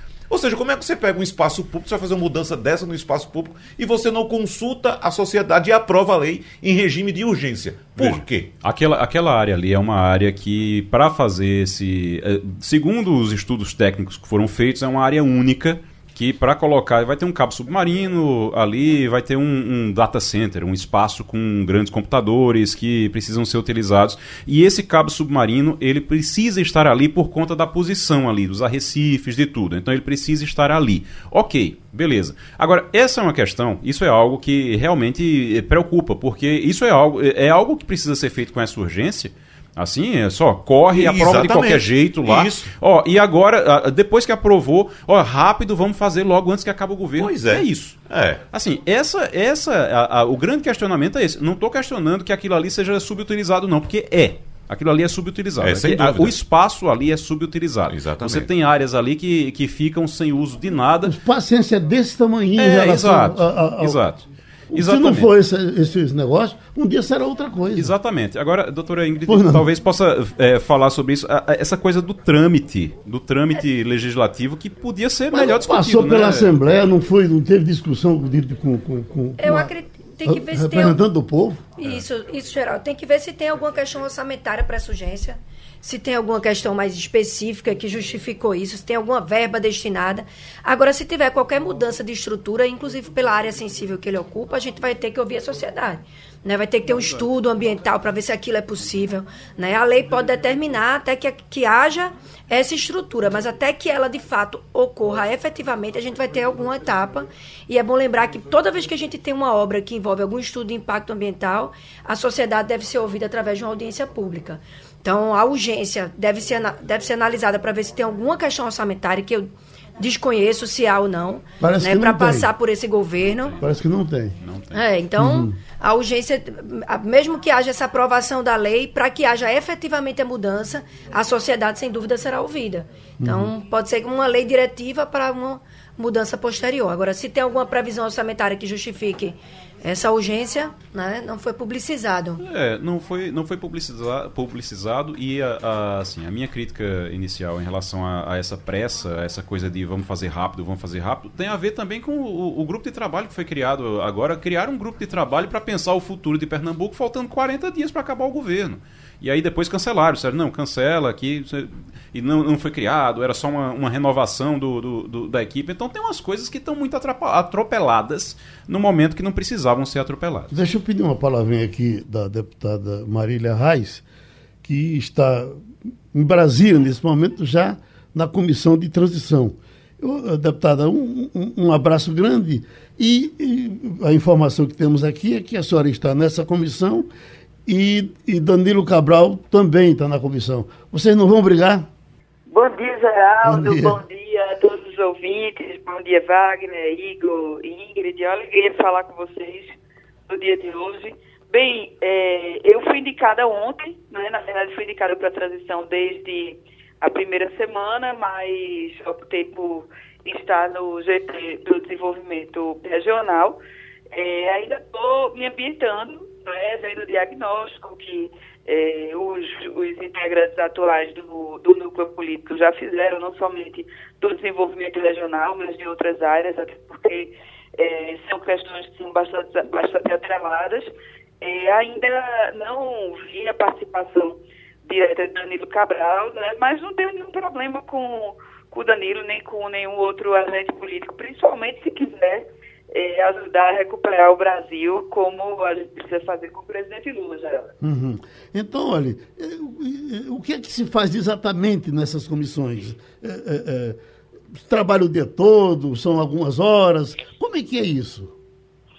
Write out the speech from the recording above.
Ou seja, como é que você pega um espaço público, você vai fazer uma mudança dessa no espaço público e você não consulta a sociedade e aprova a lei em regime de urgência? Por Veja, quê? Aquela, aquela área ali é uma área que, para fazer esse. eh, Segundo os estudos técnicos que foram feitos, é uma área única que para colocar vai ter um cabo submarino ali, vai ter um, um, data center, um espaço com grandes computadores que precisam ser utilizados e esse cabo submarino ele precisa estar ali por conta da posição ali dos arrecifes de tudo. Então ele precisa estar ali. Ok, beleza. Agora essa é uma questão, isso é algo que realmente preocupa porque isso é algo é algo que precisa ser feito com essa urgência Assim, é só corre, aprova Exatamente. de qualquer jeito lá. Isso. Ó, e agora, depois que aprovou, ó, rápido, vamos fazer logo antes que acabe o governo. Pois é. É isso. É. Assim, essa, essa, a, a, o grande questionamento é esse. Não estou questionando que aquilo ali seja subutilizado, não, porque é. Aquilo ali é subutilizado. É, o espaço ali é subutilizado. Exatamente. Você tem áreas ali que, que ficam sem uso de nada. Paciência é desse tamanho. É, exato. A, exato. Exatamente. Se não for esse, esses negócios, um dia será outra coisa. Exatamente. Agora, doutora Ingrid, talvez possa é, falar sobre isso, essa coisa do trâmite, do trâmite legislativo, que podia ser Mas melhor discutido. Passou pela né? Assembleia, não foi, não teve discussão com. com, com Eu acredito. Tem que ver se tem. Representante do povo? Isso, isso, geral. Tem que ver se tem alguma questão orçamentária para essa urgência se tem alguma questão mais específica que justificou isso, se tem alguma verba destinada. Agora, se tiver qualquer mudança de estrutura, inclusive pela área sensível que ele ocupa, a gente vai ter que ouvir a sociedade. Né? Vai ter que ter um estudo ambiental para ver se aquilo é possível. Né? A lei pode determinar até que, que haja essa estrutura, mas até que ela de fato ocorra efetivamente, a gente vai ter alguma etapa. E é bom lembrar que toda vez que a gente tem uma obra que envolve algum estudo de impacto ambiental, a sociedade deve ser ouvida através de uma audiência pública. Então, a urgência deve ser, deve ser analisada para ver se tem alguma questão orçamentária que eu desconheço se há ou não, né, para passar por esse governo. Parece que não tem. Não tem. É, então, uhum. a urgência, mesmo que haja essa aprovação da lei, para que haja efetivamente a mudança, a sociedade, sem dúvida, será ouvida. Então, uhum. pode ser uma lei diretiva para uma mudança posterior. Agora, se tem alguma previsão orçamentária que justifique essa urgência né, não foi publicizado. É, não foi, não foi publicizado, publicizado e a, a, assim, a minha crítica inicial em relação a, a, essa pressa, essa coisa de vamos fazer rápido, vamos fazer rápido, tem a ver também com o, o grupo de trabalho que foi criado agora, criar um grupo de trabalho para pensar o futuro de Pernambuco faltando 40 dias para acabar o governo. E aí depois cancelaram, disseram, não, cancela aqui, e não, não foi criado, era só uma, uma renovação do, do, do, da equipe. Então tem umas coisas que estão muito atropeladas no momento que não precisavam ser atropeladas. Deixa eu pedir uma palavrinha aqui da deputada Marília Reis, que está em Brasília, nesse momento, já na comissão de transição. Eu, deputada, um, um, um abraço grande e, e a informação que temos aqui é que a senhora está nessa comissão e, e Danilo Cabral também está na comissão. Vocês não vão brigar? Bom dia, Geraldo. Bom dia. Bom dia a todos os ouvintes. Bom dia, Wagner, Igor, Ingrid. É uma alegria falar com vocês no dia de hoje. Bem, é, eu fui indicada ontem, né? na verdade fui indicada para a transição desde a primeira semana, mas optei por estar no GT do Desenvolvimento Regional. É, ainda estou me ambientando né, vendo o diagnóstico que é, os, os, integrantes atuais do, do, núcleo político já fizeram, não somente do desenvolvimento regional, mas de outras áreas, até porque é, são questões que são bastante, bastante atreladas. É, ainda não vi a participação direta de Danilo Cabral, né, mas não tenho nenhum problema com, com o Danilo, nem com nenhum outro agente político, principalmente se quiser é, ajudar a recuperar o Brasil, como a gente precisa fazer com o presidente Lula, já. Uhum. Então, olha, é, o que é que se faz exatamente nessas comissões? É, é, é, trabalho o dia todo, são algumas horas, como é que é isso?